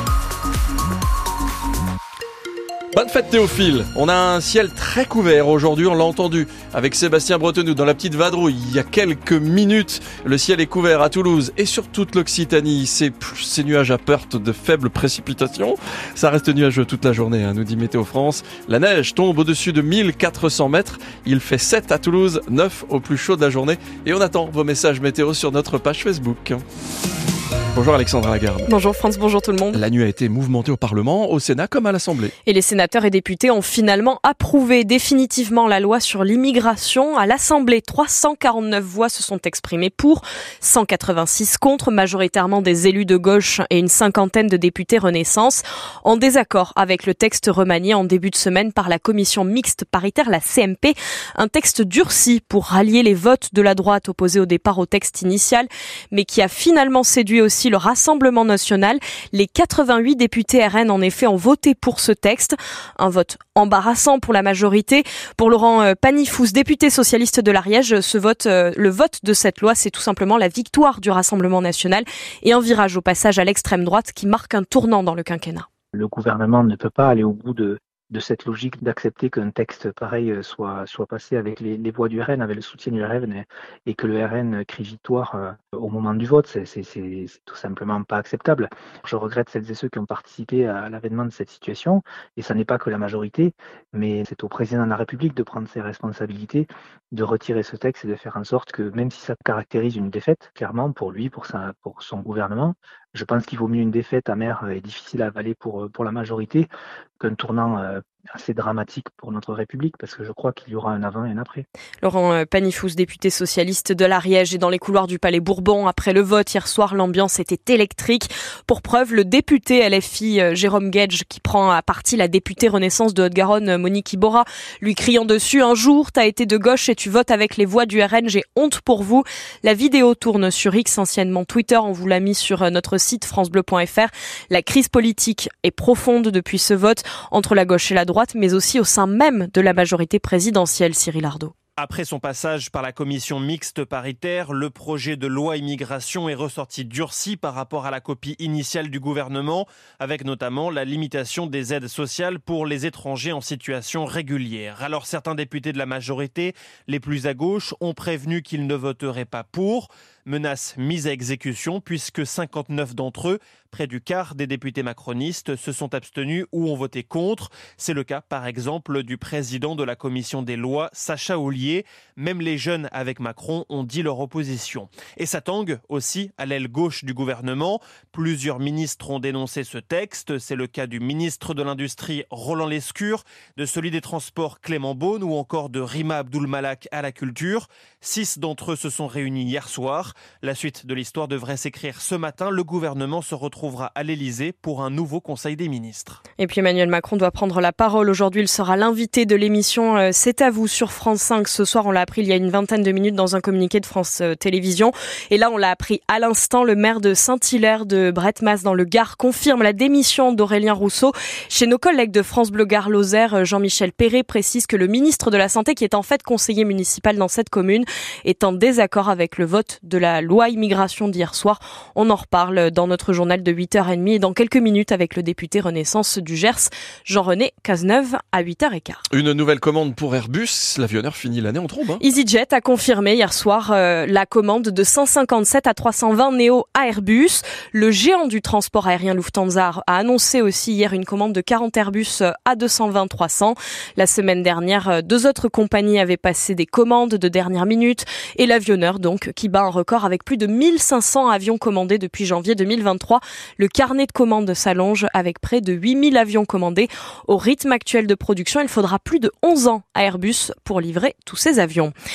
Bonne fête Théophile On a un ciel très couvert aujourd'hui, on l'a entendu avec Sébastien Bretonneau dans la petite vadrouille il y a quelques minutes. Le ciel est couvert à Toulouse et sur toute l'Occitanie. Ces, nuages apportent de faibles précipitations. Ça reste nuageux toute la journée, hein, nous dit Météo France. La neige tombe au-dessus de 1400 mètres. Il fait 7 à Toulouse, 9 au plus chaud de la journée. Et on attend vos messages météo sur notre page Facebook. Bonjour Alexandra Lagarde. Bonjour France, bonjour tout le monde. La nuit a été mouvementée au Parlement, au Sénat comme à l'Assemblée. Et les sénateurs et députés ont finalement approuvé définitivement la loi sur l'immigration. À l'Assemblée, 349 voix se sont exprimées pour, 186 contre, majoritairement des élus de gauche et une cinquantaine de députés Renaissance, en désaccord avec le texte remanié en début de semaine par la commission mixte paritaire, la CMP. Un texte durci pour rallier les votes de la droite opposés au départ au texte initial, mais qui a finalement séduit aussi le Rassemblement national. Les 88 députés RN en effet ont voté pour ce texte. Un vote embarrassant pour la majorité. Pour Laurent euh, Panifous, député socialiste de l'Ariège, ce vote, euh, le vote de cette loi, c'est tout simplement la victoire du Rassemblement national et un virage au passage à l'extrême droite qui marque un tournant dans le quinquennat. Le gouvernement ne peut pas aller au bout de, de cette logique d'accepter qu'un texte pareil euh, soit, soit passé avec les, voix du RN, avec le soutien du RN, et que le RN crie victoire euh, au moment du vote. C'est tout simplement pas acceptable. Je regrette celles et ceux qui ont participé à l'avènement de cette situation, et ça n'est pas que la majorité, mais c'est au président de la République de prendre ses responsabilités, de retirer ce texte et de faire en sorte que, même si ça caractérise une défaite, clairement, pour lui, pour, sa, pour son gouvernement, je pense qu'il vaut mieux une défaite amère et difficile à avaler pour, pour la majorité qu'un tournant euh, assez dramatique pour notre République parce que je crois qu'il y aura un avant et un après. Laurent euh, Panifous, député socialiste de l'Ariège et dans les couloirs du Palais Bourbon après le vote hier soir, l'ambiance était électrique. Pour preuve, le député LFI euh, Jérôme Gage qui prend à partie la députée Renaissance de Haute-Garonne Monique Iborra, lui criant dessus un jour t'as été de gauche et tu votes avec les voix du RN, j'ai honte pour vous. La vidéo tourne sur X anciennement Twitter, on vous l'a mis sur notre site francebleu.fr. La crise politique est profonde depuis ce vote entre la gauche et la droite, mais aussi au sein même de la majorité présidentielle, Cyril Ardo. Après son passage par la commission mixte paritaire, le projet de loi immigration est ressorti durci par rapport à la copie initiale du gouvernement, avec notamment la limitation des aides sociales pour les étrangers en situation régulière. Alors certains députés de la majorité, les plus à gauche, ont prévenu qu'ils ne voteraient pas pour menace mise à exécution puisque 59 d'entre eux, près du quart des députés macronistes, se sont abstenus ou ont voté contre. C'est le cas par exemple du président de la commission des lois, Sacha Ollier. Même les jeunes avec Macron ont dit leur opposition. Et ça tangue aussi à l'aile gauche du gouvernement. Plusieurs ministres ont dénoncé ce texte. C'est le cas du ministre de l'Industrie Roland Lescure, de celui des Transports Clément Beaune ou encore de Rima Abdul Malak à la culture. Six d'entre eux se sont réunis hier soir. La suite de l'histoire devrait s'écrire ce matin. Le gouvernement se retrouvera à l'Elysée pour un nouveau Conseil des ministres. Et puis Emmanuel Macron doit prendre la parole. Aujourd'hui, il sera l'invité de l'émission euh, C'est à vous sur France 5. Ce soir, on l'a appris il y a une vingtaine de minutes dans un communiqué de France euh, Télévisions. Et là, on l'a appris à l'instant. Le maire de Saint-Hilaire de Bretmas dans le Gard confirme la démission d'Aurélien Rousseau. Chez nos collègues de France Bleu Gard Lozère, euh, Jean-Michel Perret précise que le ministre de la Santé, qui est en fait conseiller municipal dans cette commune, est en désaccord avec le vote de la loi immigration d'hier soir. On en reparle dans notre journal de 8h30 et dans quelques minutes avec le député Renaissance du Gers, Jean-René Cazeneuve, à 8h15. Une nouvelle commande pour Airbus. L'avionneur finit l'année en trombe. Hein. EasyJet a confirmé hier soir euh, la commande de 157 à 320 Neo à Airbus. Le géant du transport aérien Lufthansa a annoncé aussi hier une commande de 40 Airbus à 220-300. La semaine dernière, euh, deux autres compagnies avaient passé des commandes de dernière minute et l'avionneur donc qui bat un record avec plus de 1500 avions commandés depuis janvier 2023. Le carnet de commandes s'allonge avec près de 8000 avions commandés. Au rythme actuel de production, il faudra plus de 11 ans à Airbus pour livrer tous ces avions.